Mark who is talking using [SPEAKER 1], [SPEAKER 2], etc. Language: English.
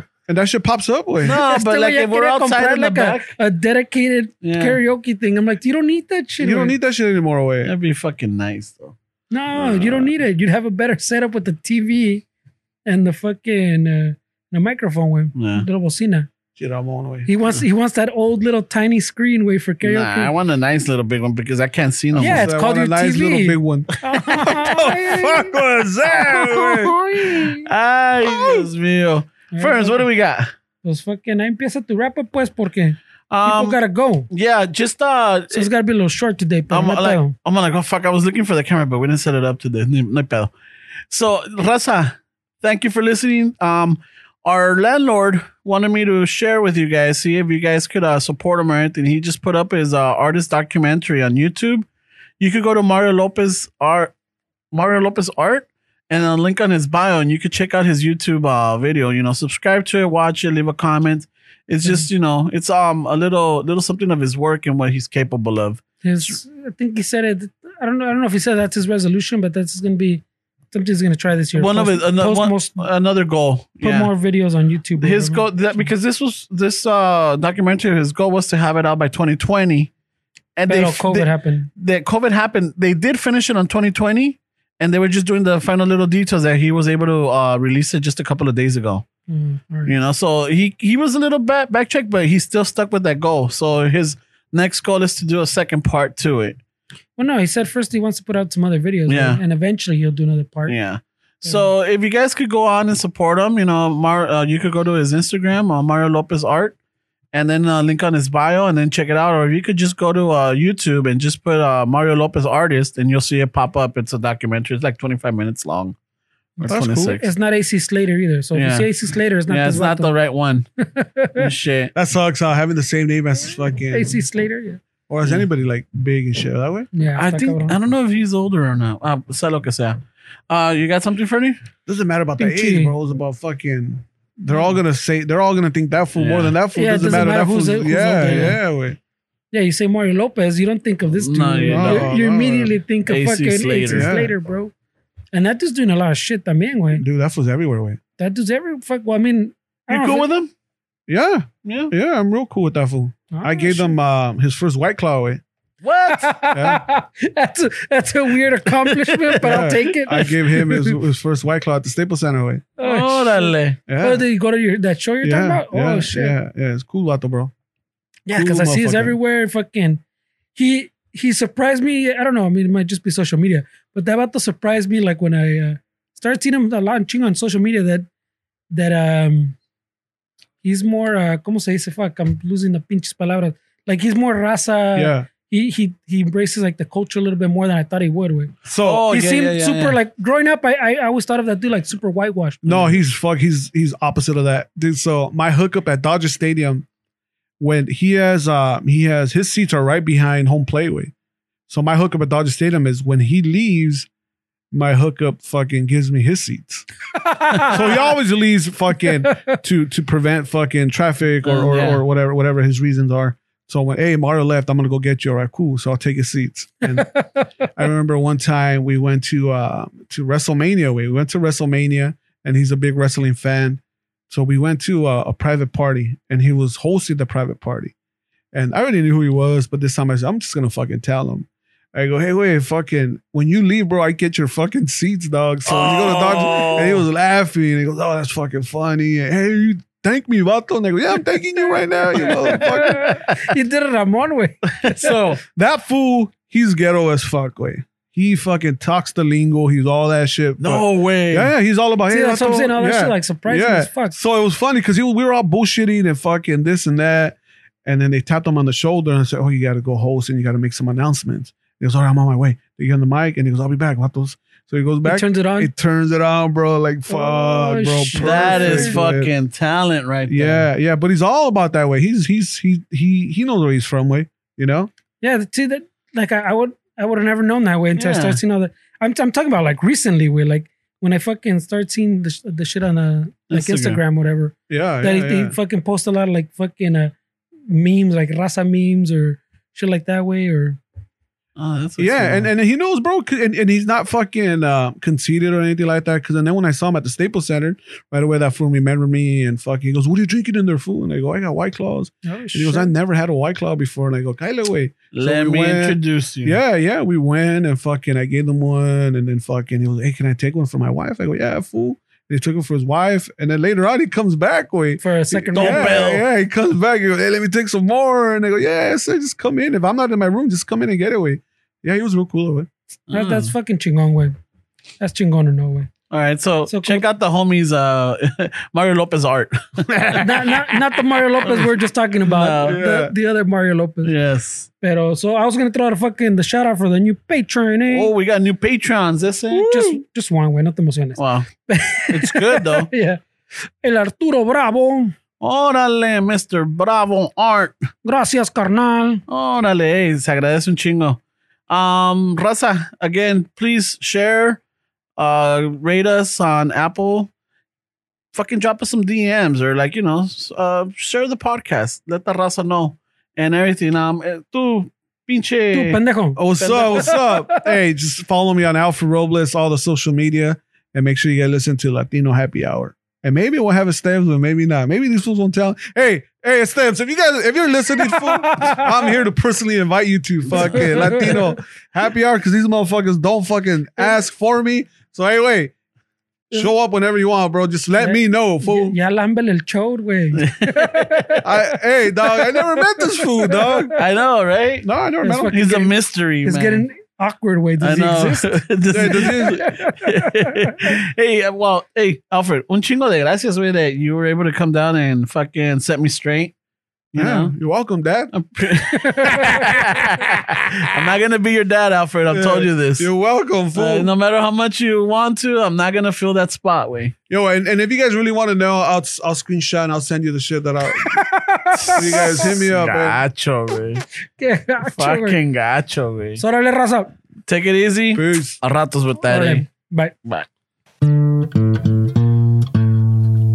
[SPEAKER 1] and that shit pops up way.
[SPEAKER 2] No,
[SPEAKER 3] Este
[SPEAKER 2] but
[SPEAKER 3] güey
[SPEAKER 2] like
[SPEAKER 3] ya
[SPEAKER 2] if we're
[SPEAKER 3] quería
[SPEAKER 2] outside in
[SPEAKER 3] comprar
[SPEAKER 2] the
[SPEAKER 3] like a,
[SPEAKER 2] back,
[SPEAKER 3] a dedicated
[SPEAKER 2] yeah,
[SPEAKER 3] karaoke thing. I'm like, you don't need that shit.
[SPEAKER 1] you don't
[SPEAKER 3] güey.
[SPEAKER 1] need that shit anymore way.
[SPEAKER 2] that'd be fucking nice though.
[SPEAKER 3] No, you don't need it. You'd have a better setup with the TV and the fucking uh, the microphone with
[SPEAKER 2] Yeah.
[SPEAKER 3] little bocina.
[SPEAKER 1] Shit, I'm on way.
[SPEAKER 3] He wants he wants that old little tiny screen way for karaoke.
[SPEAKER 2] Nah, I want a nice little big one because I can't see no
[SPEAKER 3] Yeah,
[SPEAKER 2] more.
[SPEAKER 3] it's
[SPEAKER 1] I want
[SPEAKER 3] called
[SPEAKER 1] a
[SPEAKER 3] your
[SPEAKER 1] nice
[SPEAKER 3] TV.
[SPEAKER 1] little big one. Fuck was that? way?
[SPEAKER 2] Ay, Dios mío. Ferns, what do we got?
[SPEAKER 3] Pues fucking, ahí empieza tu wrap up, pues, porque people
[SPEAKER 2] Um,
[SPEAKER 3] gotta go.
[SPEAKER 2] yeah, just uh,
[SPEAKER 3] So it's gotta be a little short today, pero
[SPEAKER 2] I'm
[SPEAKER 3] no
[SPEAKER 2] like,
[SPEAKER 3] pedo.
[SPEAKER 2] I'm like, oh fuck, I was looking for the camera, but we didn't set it up today. Ni- No pedo. So, Raza, thank you for listening. Um, our landlord wanted me to share with you guys, see if you guys could uh, support him or anything. He just put up his uh, artist documentary on YouTube. You could go to Mario Lopez art, Mario Lopez art, and a link on his bio, and you could check out his YouTube uh, video. You know, subscribe to it, watch it, leave a comment. It's just you know, it's um a little little something of his work and what he's capable of.
[SPEAKER 3] His, I think he said it. I don't know. I don't know if he said that's his resolution, but that's going to be I'm just gonna try this year.
[SPEAKER 2] one of
[SPEAKER 3] Post-
[SPEAKER 2] it, another,
[SPEAKER 3] post
[SPEAKER 2] one,
[SPEAKER 3] most-
[SPEAKER 2] another goal.
[SPEAKER 3] put
[SPEAKER 2] yeah.
[SPEAKER 3] more videos on YouTube. or
[SPEAKER 2] his
[SPEAKER 3] whatever.
[SPEAKER 2] goal that because this was this uh documentary. His goal was to have it out by 2020, and
[SPEAKER 3] Pero
[SPEAKER 2] they,
[SPEAKER 3] COVID
[SPEAKER 2] they
[SPEAKER 3] happened.
[SPEAKER 2] that COVID happened. They did finish it on 2020, and they were just doing the final little details that he was able to uh release it just a couple of days ago.
[SPEAKER 3] Mm, all right.
[SPEAKER 2] You know, so he he was a little back backtrack, but he still stuck with that goal. So his next goal is to do a second part to it.
[SPEAKER 3] Well, no, he said first he wants to put out some other videos,
[SPEAKER 2] Yeah.
[SPEAKER 3] right? and eventually he'll do another part.
[SPEAKER 2] Yeah. So if you guys could go on and support him, you know, Mar, uh, you could go to his Instagram, uh, Mario Lopez Art, and then uh, link on his bio, and then check it out. Or you could just go to uh, YouTube and just put uh, Mario Lopez Artist, and you'll see it pop up. It's a documentary. It's like twenty five minutes long. Or
[SPEAKER 1] That's cool.
[SPEAKER 3] It's not AC Slater either. So
[SPEAKER 2] Yeah.
[SPEAKER 3] if you see AC Slater, it's not.
[SPEAKER 2] yeah, it's not the right one. Shit.
[SPEAKER 1] That sucks. Uh, having the same name as fucking
[SPEAKER 3] AC Slater. Yeah.
[SPEAKER 1] or as anybody like big and shit that way.
[SPEAKER 3] Yeah.
[SPEAKER 2] I
[SPEAKER 3] está
[SPEAKER 2] think
[SPEAKER 3] cabrón.
[SPEAKER 2] I don't know if he's older or not. Uh, sea lo que sea. Uh, you got something for me?
[SPEAKER 1] Doesn't matter about the
[SPEAKER 3] Pinche.
[SPEAKER 1] age, bro. It's about fucking. They're all gonna say. They're all gonna think that fool more
[SPEAKER 2] Yeah.
[SPEAKER 1] than that fool.
[SPEAKER 3] Yeah, it
[SPEAKER 1] doesn't,
[SPEAKER 3] doesn't
[SPEAKER 1] matter.
[SPEAKER 3] matter
[SPEAKER 1] that
[SPEAKER 3] who's-
[SPEAKER 1] fool's.
[SPEAKER 3] who's
[SPEAKER 1] yeah,
[SPEAKER 3] older.
[SPEAKER 1] yeah. Wait.
[SPEAKER 3] Yeah, you say Mario Lopez, you don't think of this dude.
[SPEAKER 2] No, you
[SPEAKER 3] you,
[SPEAKER 1] don't.
[SPEAKER 3] you
[SPEAKER 1] No, no.
[SPEAKER 3] immediately think of
[SPEAKER 2] AC
[SPEAKER 3] fucking AC
[SPEAKER 2] Slater.
[SPEAKER 3] Slater,
[SPEAKER 1] Yeah.
[SPEAKER 3] bro. And that dude's doing a lot of shit también, güey.
[SPEAKER 1] dude, that fool's everywhere. Wait.
[SPEAKER 3] That dude's every fuck. Well, I mean, Oh,
[SPEAKER 2] You
[SPEAKER 3] I don't
[SPEAKER 2] cool
[SPEAKER 3] know
[SPEAKER 2] with him?
[SPEAKER 1] Yeah,
[SPEAKER 2] Yeah.
[SPEAKER 1] yeah. I'm real cool with that fool.
[SPEAKER 3] if-
[SPEAKER 1] I gave them um, his first white claw. Wait.
[SPEAKER 2] What?
[SPEAKER 1] Yeah.
[SPEAKER 3] that's a, that's a weird accomplishment, but
[SPEAKER 1] Yeah.
[SPEAKER 3] I'll take it.
[SPEAKER 1] I gave him his, his first white claw at the Staples Center. Wait.
[SPEAKER 3] shit.
[SPEAKER 2] Órale.
[SPEAKER 1] Yeah.
[SPEAKER 3] Oh, did you go to your that show you're
[SPEAKER 1] yeah,
[SPEAKER 3] talking about?
[SPEAKER 1] yeah,
[SPEAKER 3] oh shit.
[SPEAKER 1] Yeah, yeah. It's cool, Lato, bro.
[SPEAKER 3] Yeah, because I
[SPEAKER 1] Cool
[SPEAKER 3] see his
[SPEAKER 1] motherfucker.
[SPEAKER 3] everywhere. Fucking, he he surprised me. I don't know. I mean, it might just be social media, but that about to surprise me. Like when I uh, started seeing him a lot and ching on social media, that that um, he's more. Uh, ¿Cómo se dice? Fuck, I'm losing the pinches palabras. Like he's more raza.
[SPEAKER 1] yeah.
[SPEAKER 3] He he he embraces like the culture a little bit more than I thought he would. With
[SPEAKER 1] So
[SPEAKER 2] Oh,
[SPEAKER 3] he
[SPEAKER 2] yeah,
[SPEAKER 3] seemed
[SPEAKER 2] yeah, yeah,
[SPEAKER 3] super
[SPEAKER 2] yeah.
[SPEAKER 3] like growing up. I, I I always thought of that dude like super whitewashed.
[SPEAKER 1] No, he's fuck. He's he's opposite of that, dude. So my hookup at Dodger Stadium, when he has uh he has his seats are right behind home plate way. So my hookup at Dodger Stadium is when he leaves, my hookup fucking gives me his seats. So he always leaves fucking to to prevent fucking traffic or
[SPEAKER 2] Oh,
[SPEAKER 1] or,
[SPEAKER 2] yeah.
[SPEAKER 1] or whatever whatever his reasons are. So when hey Mario left, I'm gonna go get you. All right, cool. So I'll take his seats. And I remember one time we went to uh to WrestleMania. We went to WrestleMania, and he's a big wrestling fan. So we went to a, a private party, and he was hosting the private party. And I already knew who he was, but this time I said, I'm just gonna fucking tell him. I go, hey, wait, fucking, when you leave, bro, I get your fucking seats, dog. So you go to Dodger, and he was laughing. He goes, oh, that's fucking funny. And, hey, you thank me, vato. And I go, yeah, I'm thanking you right now, you motherfucker.
[SPEAKER 3] he did it Ramon way.
[SPEAKER 2] so
[SPEAKER 1] That fool, he's ghetto as fuck, way. He fucking talks the lingo. He's all that shit.
[SPEAKER 2] no
[SPEAKER 1] but-
[SPEAKER 2] way.
[SPEAKER 1] Yeah, yeah, he's all about.
[SPEAKER 3] See,
[SPEAKER 1] hey,
[SPEAKER 3] that's what I'm
[SPEAKER 1] vato,"
[SPEAKER 3] saying. All that
[SPEAKER 1] yeah.
[SPEAKER 3] shit like surprising
[SPEAKER 1] yeah.
[SPEAKER 3] as fuck.
[SPEAKER 1] So it was funny because we were all bullshitting and fucking this and that. And then they tapped him on the shoulder and said, Oh, you got to go host and you got to make some announcements. He goes, All right, I'm on my way. They get on the mic and he goes, I'll be back. What those? So he goes
[SPEAKER 3] He
[SPEAKER 1] back.
[SPEAKER 3] turns it on.
[SPEAKER 1] It turns it on, bro. Like, fuck,
[SPEAKER 3] Oh,
[SPEAKER 1] bro.
[SPEAKER 3] shit.
[SPEAKER 2] That is
[SPEAKER 1] perfect, man.
[SPEAKER 2] fucking talent right there.
[SPEAKER 1] Yeah, yeah. But he's all about that way. He's, he's, he, he, he knows where he's from, way, you know?
[SPEAKER 3] Yeah, the- see that like I, I would I would have never known that way until I
[SPEAKER 2] Yeah.
[SPEAKER 3] started seeing all the I'm I'm talking about like recently where like when I fucking start seeing the, sh- the shit on uh like
[SPEAKER 2] Instagram.
[SPEAKER 3] Instagram, whatever
[SPEAKER 1] Yeah.
[SPEAKER 3] that
[SPEAKER 1] yeah,
[SPEAKER 3] he,
[SPEAKER 1] yeah.
[SPEAKER 3] he fucking post a lot of like fucking uh, memes like raza memes or shit like that way or
[SPEAKER 2] Oh, that's what's
[SPEAKER 1] Yeah,
[SPEAKER 2] going
[SPEAKER 1] and,
[SPEAKER 2] on.
[SPEAKER 1] and he knows, bro, c- and, and he's not fucking uh, conceited or anything like that. Because then when I saw him at the Staples Center, right away that fool remembered me and fucking he goes, "What are you drinking in there, fool?" And I go, "I got White Claws."
[SPEAKER 3] oh,
[SPEAKER 1] And he goes, "I never had a White Claw before." And I go, "Kyla, way, so
[SPEAKER 2] let
[SPEAKER 1] we
[SPEAKER 2] me
[SPEAKER 1] went-
[SPEAKER 2] introduce you.
[SPEAKER 1] yeah, yeah." We went and fucking I gave them one, and then fucking he was, "Hey, can I take one for my wife?" I go, "Yeah, fool." And he took it for his wife, and then later on he comes back, way.
[SPEAKER 3] for a second
[SPEAKER 2] Don't
[SPEAKER 3] round.
[SPEAKER 1] Yeah,
[SPEAKER 2] bet.
[SPEAKER 1] yeah, he comes back. He goes, hey, let me take some more. And I go, yeah, sir, just come in. If I'm not in my room, just come in and get away. Yeah, he was real cool. Away.
[SPEAKER 3] That-
[SPEAKER 2] Mm.
[SPEAKER 3] that's fucking chingon way that's chingon or no way
[SPEAKER 2] All right, so,
[SPEAKER 3] So
[SPEAKER 2] check
[SPEAKER 3] cool.
[SPEAKER 2] out the homies uh Mario Lopez art.
[SPEAKER 3] not, not, not the Mario Lopez we were just talking about
[SPEAKER 1] No.
[SPEAKER 3] the, the other Mario Lopez
[SPEAKER 2] yes.
[SPEAKER 3] pero so I was gonna throw out a fucking the shout out for the new patron eh?
[SPEAKER 2] Oh, we got new patrons. That's it.
[SPEAKER 3] Just, just one way, no te
[SPEAKER 1] Oh.
[SPEAKER 3] emociones.
[SPEAKER 2] wow. it's good though.
[SPEAKER 3] Yeah. El Arturo Bravo.
[SPEAKER 2] Órale, Mr. Bravo Art.
[SPEAKER 3] Gracias, carnal.
[SPEAKER 2] Órale, hey, se agradece un chingo. Um, Raza, again, please share, uh, rate us on Apple. Fucking drop us some DMs or like, you know, s- uh, share the podcast. Let the Raza know and everything. Um, eh, tú,
[SPEAKER 3] Tu
[SPEAKER 2] pinche.
[SPEAKER 1] Eh.
[SPEAKER 3] pendejo.
[SPEAKER 1] Oh, what's up? What's up? Hey, just follow me on Alpha Robles, all the social media. and make sure you guys listen to Latino Happy Hour. And maybe we'll have a Stems, but maybe not. Maybe these fools won't tell. Hey, hey, Stems, if you guys, if you're listening, fool, I'm here to personally invite you to fucking Latino Happy Hour because these motherfuckers don't fucking ask for me. So anyway, show up whenever you want, bro. Just let me know, fool.
[SPEAKER 3] Ya lámbele el show, güey.
[SPEAKER 1] I, hey, dog, I never met this fool, dog.
[SPEAKER 2] I know, right?
[SPEAKER 1] No, I never
[SPEAKER 3] It's
[SPEAKER 1] met him.
[SPEAKER 3] fucking
[SPEAKER 2] He's a
[SPEAKER 3] getting-
[SPEAKER 2] mystery.
[SPEAKER 3] It's
[SPEAKER 2] man.
[SPEAKER 3] getting awkward, güey.
[SPEAKER 2] I
[SPEAKER 3] Does he
[SPEAKER 2] know.
[SPEAKER 3] exist?
[SPEAKER 2] Does
[SPEAKER 1] Yeah, does
[SPEAKER 2] hey, uh, well, hey, Alfred, un chingo de gracias, way that you were able to come down and fucking set me straight. You
[SPEAKER 1] Yeah,
[SPEAKER 2] know?
[SPEAKER 1] you're welcome, Dad.
[SPEAKER 2] I'm, pre- I'm not gonna be your dad, Alfred. I've
[SPEAKER 1] Yeah,
[SPEAKER 2] told you this.
[SPEAKER 1] You're welcome, fool.
[SPEAKER 2] Uh, no matter how much you want to, I'm not gonna fill that spot. Way
[SPEAKER 1] Yo, and, and if you guys really want to know, I'll I'll screenshot and I'll send you the shit that I. you guys hit me up. man.
[SPEAKER 2] gacho, güey.
[SPEAKER 3] Qué gacho, güey.
[SPEAKER 2] fucking gacho, güey.
[SPEAKER 3] So, órale, raza.
[SPEAKER 2] Take it easy.
[SPEAKER 1] Peace.
[SPEAKER 2] A ratos with that. eh?
[SPEAKER 3] Órale. Bye.
[SPEAKER 2] Bye.